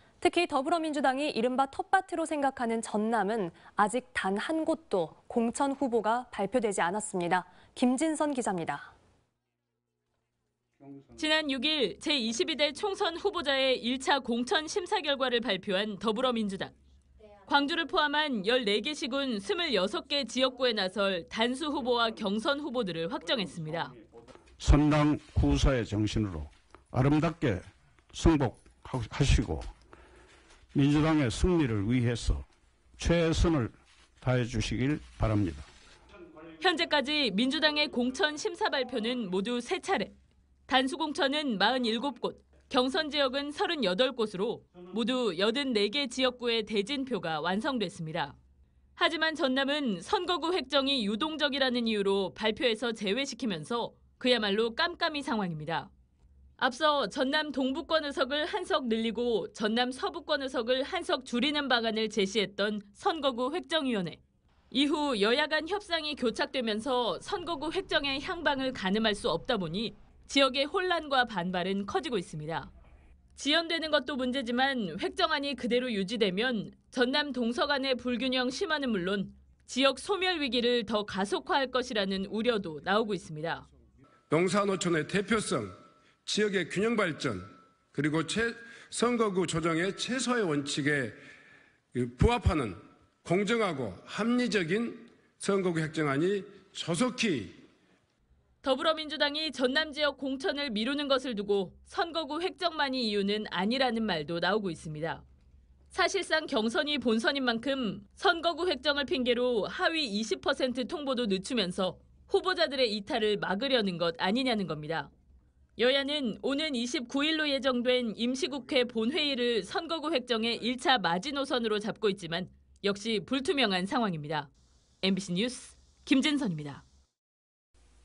특히 더불어민주당이 이른바 텃밭으로 생각하는 전남은 아직 단 한 곳도 공천 후보가 발표되지 않았습니다. 김진선 기자입니다. 지난 6일 제22대 총선 후보자의 1차 공천 심사 결과를 발표한 더불어민주당. 광주를 포함한 14개 시군 26개 지역구에 나설 단수 후보와 경선 후보들을 확정했습니다. 선당 구사의 정신으로 아름답게 승복하시고 민주당의 승리를 위해서 최선을 다해 주시길 바랍니다. 현재까지 민주당의 공천 심사 발표는 모두 3차례. 단수 공천은 47곳, 경선 지역은 38곳으로 모두 84개 지역구의 대진표가 완성됐습니다. 하지만 전남은 선거구 획정이 유동적이라는 이유로 발표에서 제외시키면서 그야말로 깜깜이 상황입니다. 앞서 전남 동부권 의석을 한 석 늘리고 전남 서부권 의석을 한 석 줄이는 방안을 제시했던 선거구 획정위원회. 이후 여야 간 협상이 교착되면서 선거구 획정의 향방을 가늠할 수 없다 보니 지역의 혼란과 반발은 커지고 있습니다. 지연되는 것도 문제지만 획정안이 그대로 유지되면 전남 동서간의 불균형 심화는 물론 지역 소멸 위기를 더 가속화할 것이라는 우려도 나오고 있습니다. 농사노촌의 대표성, 지역의 균형 발전, 그리고 최, 선거구 조정의 최소의 원칙에 부합하는 공정하고 합리적인 선거구 획정안이 조속히 더불어민주당이 전남 지역 공천을 미루는 것을 두고 선거구 획정만이 이유는 아니라는 말도 나오고 있습니다. 사실상 경선이 본선인 만큼 선거구 획정을 핑계로 하위 20% 통보도 늦추면서 후보자들의 이탈을 막으려는 것 아니냐는 겁니다. 여야는 오는 29일로 예정된 임시국회 본회의를 선거구 획정의 1차 마지노선으로 잡고 있지만 역시 불투명한 상황입니다. MBC 뉴스 김진선입니다.